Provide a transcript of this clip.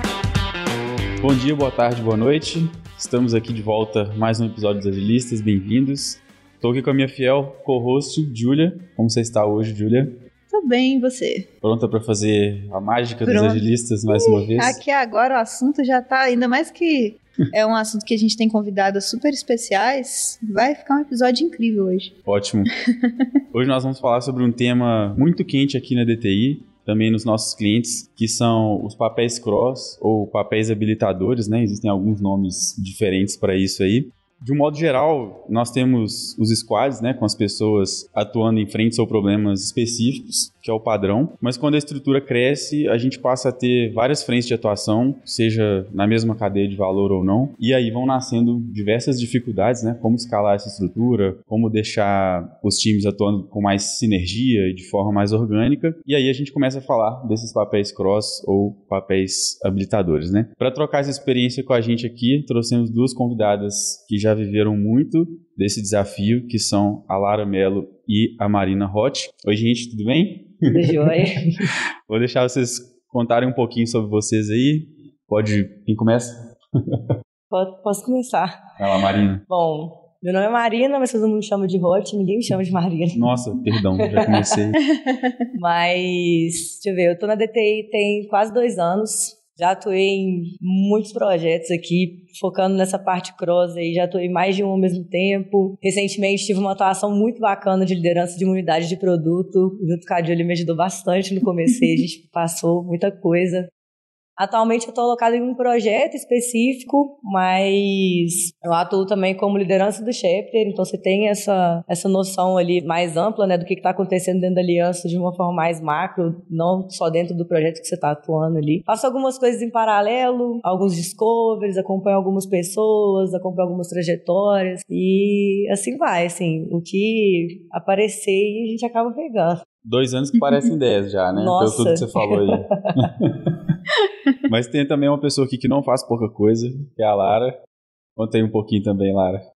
Bom dia, boa tarde, boa noite. Estamos aqui de volta mais um episódio dos Agilistas, bem-vindos. Estou aqui com a minha fiel co-host, Julia. Como você está hoje, Julia? Tô bem, e você? Pronta para fazer a mágica Pronto. dos agilistas mais uma vez? Aqui agora o assunto já tá, ainda mais que é um assunto que a gente tem convidadas super especiais. Vai ficar um episódio incrível hoje. Ótimo. hoje nós vamos falar sobre um tema muito quente aqui na DTI, também nos nossos clientes, que são os papéis cross ou papéis habilitadores, né? Existem alguns nomes diferentes para isso aí. De um modo geral, nós temos os squads, né, com as pessoas atuando em frente ou problemas específicos, que é o padrão. Mas quando a estrutura cresce, a gente passa a ter várias frentes de atuação, seja na mesma cadeia de valor ou não. E aí vão nascendo diversas dificuldades, né, como escalar essa estrutura, como deixar os times atuando com mais sinergia e de forma mais orgânica. E aí a gente começa a falar desses papéis cross ou papéis habilitadores, né? Para trocar essa experiência com a gente aqui, trouxemos duas convidadas que já viveram muito desse desafio, que são a Lara Mello e a Marina Roth. Oi, gente, tudo bem? Tudo jóia. Vou deixar vocês contarem um pouquinho sobre vocês aí. Pode. Quem começa? Posso começar. Vai lá, Marina. Bom, meu nome é Marina, mas todo mundo me chama de Roth, ninguém me chama de Marina. Nossa, perdão, já comecei. mas, deixa eu ver, eu tô na DTI tem quase dois anos. Já atuei em muitos projetos aqui, focando nessa parte cross aí, já atuei mais de um ao mesmo tempo. Recentemente tive uma atuação muito bacana de liderança de uma unidade de produto, junto com a Julie me ajudou bastante no começo, a gente passou muita coisa. Atualmente eu estou alocado em um projeto específico, mas eu atuo também como liderança do chapter, então você tem essa, essa noção ali mais ampla né, do que está acontecendo dentro da aliança de uma forma mais macro, não só dentro do projeto que você está atuando ali. Faço algumas coisas em paralelo, alguns discoveries, acompanho algumas pessoas, acompanho algumas trajetórias e assim vai, assim, o que aparecer e a gente acaba pegando. Dois anos que parecem dez já, né? Nossa. Pelo tudo que você falou aí. Mas tem também uma pessoa aqui que não faz pouca coisa, que é a Lara. Conta aí um pouquinho também, Lara.